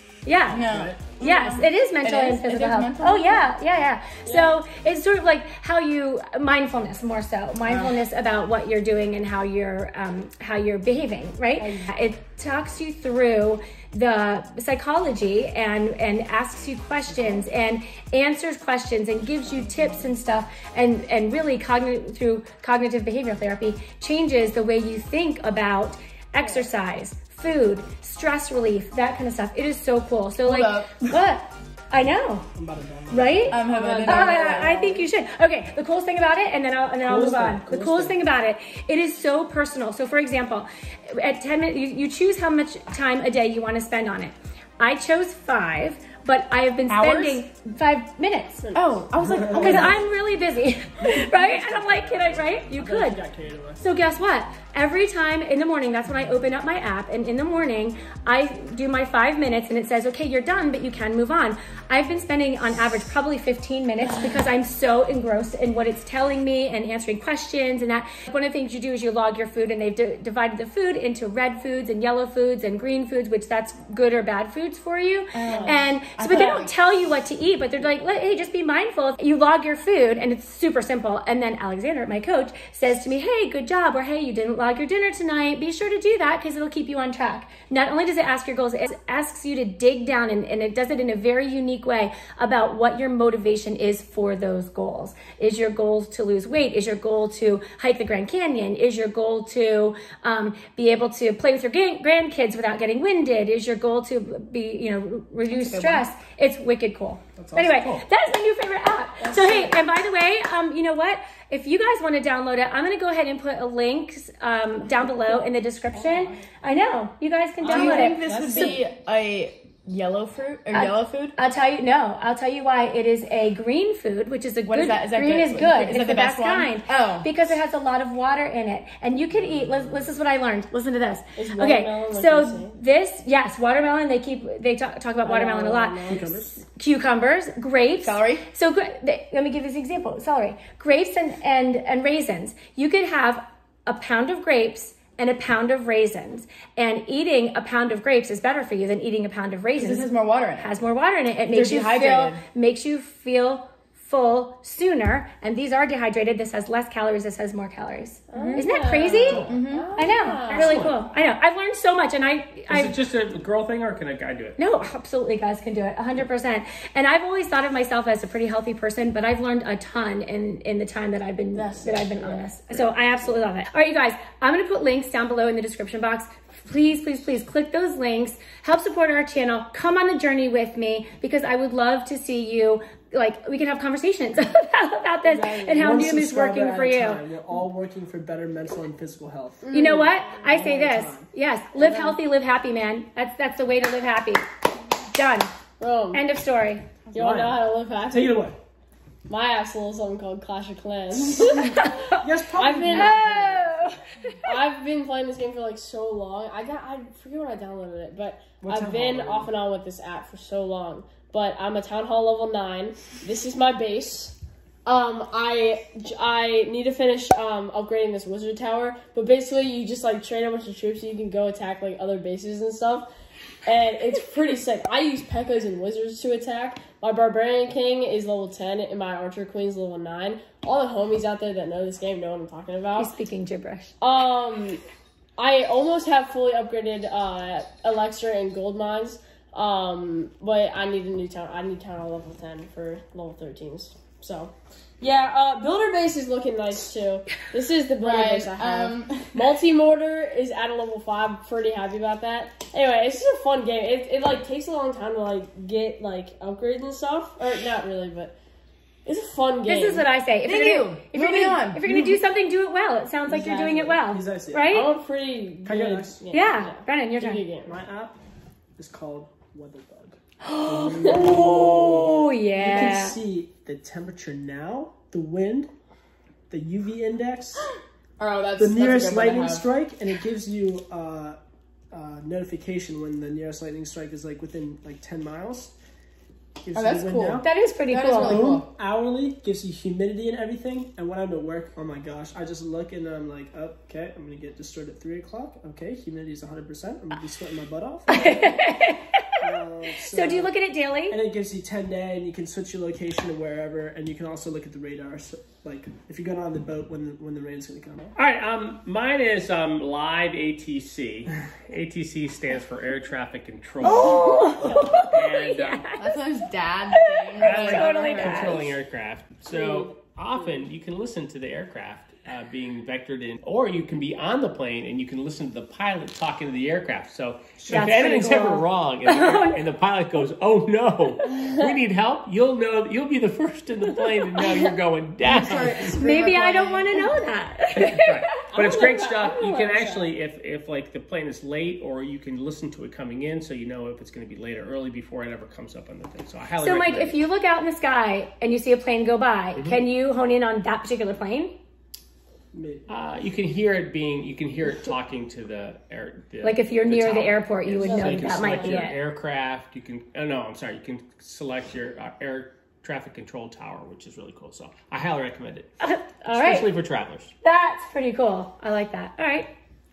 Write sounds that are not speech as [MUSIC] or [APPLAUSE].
Yeah. Yeah. Yes, it is mental It and physical health. mental Oh health? yeah, yeah, yeah. So it's sort of like how you mindfulness more so mindfulness about what you're doing and how you're um, how you're behaving, right? It talks you through the psychology and and asks you questions and answers questions and gives you tips and stuff and and really cognitive through cognitive behavioral therapy changes the way you think about exercise, food, stress relief, that kind of stuff. It is so cool. So like what? I know, I'm about to right? I'm having Uh, I think you should. Okay, the coolest thing about it, and then I'll and then I'll Coolest move thing, on. the coolest coolest thing. thing about it, it is so personal. So, for example, at ten minutes, you, you choose how much time a day you want to spend on it. I chose five, but I have been Hours? spending five minutes Oh, I was like, oh because God. I'm really busy, [LAUGHS] right? And I'm like, can I? Right? You You could. got carried. So guess what? Every time in the morning, that's when I open up my app, and in the morning, I do my five minutes, and it says, "Okay, you're done, but you can move on." I've been spending on average probably 15 minutes because I'm so engrossed in what it's telling me and answering questions and that. One of the things you do is you log your food, and they've di- divided the food into red foods and yellow foods and green foods, which that's good or bad foods for you. Oh, and so, but they don't tell you what to eat, but they're like, "Hey, just be mindful." You log your food, and it's super simple. And then Alexander, my coach, says to me, "Hey, good job," or "Hey, you didn't log your dinner tonight. Be sure to do that because it'll keep you on track." Not only does it ask your goals, it asks you to dig down, and, and it does it in a very unique way about what your motivation is for those goals. Is your goal to lose weight? Is your goal to hike the Grand Canyon? Is your goal to um, be able to play with your gran- grandkids without getting winded? Is your goal to be, you know, reduce stress? It's wicked cool. awesome. Anyway, Cool. that is my new favorite app. so hey, and by the way, um, you know what? If you guys want to download it, I'm gonna go ahead and put a link um, down below in the description. I know you guys can download Do you think it. this would be a yellow fruit or uh, yellow food? I'll tell you no. I'll tell you why. It is a green food, which is a What good. is that? Is that green good? is Is good. that it's the the best best kind. Oh. because it has a lot of water in it, and you can eat. This, is what I learned. Listen to this. Is Okay, so this yes, watermelon. They keep they talk, talk about watermelon a lot. Cucumbers. Cucumbers, grapes, Celery? So they- let me give this example. Celery, grapes, and and and raisins. You could have a pound of grapes and a pound of raisins, and eating a pound of grapes is better for you than eating a pound of raisins This has more water in it. has more water in it. It makes you feel makes you feel full sooner. And these are dehydrated. This has less calories. This has more calories. Oh. Isn't that crazy? Mm-hmm. I know. Really cool. I know. I've learned so much, and I Is I it just a girl thing, or can a guy do it? no, absolutely, guys can do it, 100%. And I've always thought of myself as a pretty healthy person, but I've learned a ton in in the time that I've been That's that I've been true. honest. So I absolutely love it. All right, you guys, I'm gonna put links down below in the description box. Please, please, please click those links. Help support our channel. Come on the journey with me because I would love to see you like we can have conversations about, [LAUGHS] about this and how One Noom is working for you. time. We're all working for better mental and physical health. You know what? I say All the this. time. Yes, live healthy, live happy, man. That's that's the way to live happy. Done. Boom. End of story. You wanna know how to live happy? Take it away. My ass little something called Clash of Clans. [LAUGHS] Yes, probably. I've been Oh. I've been playing this game for like so long. I got I forget when I downloaded it, but What I've been off and on with this app for so long. But I'm a town hall level nine. This is my base. Um, I I need to finish um upgrading this wizard tower. But basically, you just like train a bunch of troops, so you can go attack like other bases and stuff. And it's pretty sick. I use P.E.K.K.A.s and wizards to attack. My barbarian king is level ten, and my archer queen's level nine. All the homies out there that know this game know what I'm talking about. He's speaking gibberish. Um, I almost have fully upgraded uh, elixir and gold mines. Um, but I need a new town. I need town hall level ten for level 13s. So, yeah. Uh, builder base is looking nice too. This is the builder base I have. Um, [LAUGHS] Multi mortar is at a level five. Pretty happy about that. Anyway, it's just a fun game. It, it like takes a long time to like get like upgrades and stuff. Or not really, but it's a fun game. This is what I say. If Thank you're gonna, you. If you're Moving gonna, on. if you're gonna do something, do it well. It sounds like you're doing it well, Exactly. right? I'm a pretty Can I go good. next? yeah. Brennan, your turn. good game. My app is called Weatherbug. Oh yeah. [GASPS] You can see the temperature now, the wind, the UV index, [GASPS] oh, that's the nearest to lightning strike, and it gives you uh, uh, notification when the nearest lightning strike is like within like 10 miles. Gives Oh, that's cool. now. That is pretty That is cool. really cool. hourly gives you humidity and everything. And when I'm at work, oh my gosh, I just look and I'm like, oh, okay, I'm gonna get destroyed at three o'clock. Okay, humidity is 100. percent I'm gonna be sweating my butt off. [LAUGHS] Uh, so do you look at it daily? And it gives you 10 day, and you can switch your location to wherever, and you can also look at the radar. So, like, if you're going on the boat when the, when the rain's going to come. All right, um, mine is um, Live ATC. ATC stands for Air Traffic Control. [LAUGHS] [LAUGHS] and, [LAUGHS] um, That's one of his dad [LAUGHS] things. That's I've totally controlling aircraft. So often you can listen to the aircraft uh, being vectored in, or you can be on the plane and you can listen to the pilot talking to the aircraft. So if That's anything's pretty ever wrong and the, [LAUGHS] and the pilot goes, "Oh no, we need help," you'll know. You'll be the first in the plane to know you're going down. Maybe I don't want to know that. Right. But it's great stuff. You like can that. actually, if if like the plane is late, or you can listen to it coming in, so you know if it's going to be late or early before it ever comes up on the thing. So I highly So, Mike, recommend if you look out in the sky and you see a plane go by, Mm-hmm. can you hone in on that particular plane? Uh, you can hear it being, you can hear it talking to the air. The, Like if you're near the airport, you would So know you that can that might be your it. aircraft. You can, oh no, I'm sorry. You can select your uh, air traffic control tower, which is really cool. So I highly recommend it, [LAUGHS] All especially right, for travelers. that's pretty cool. I like that. All right,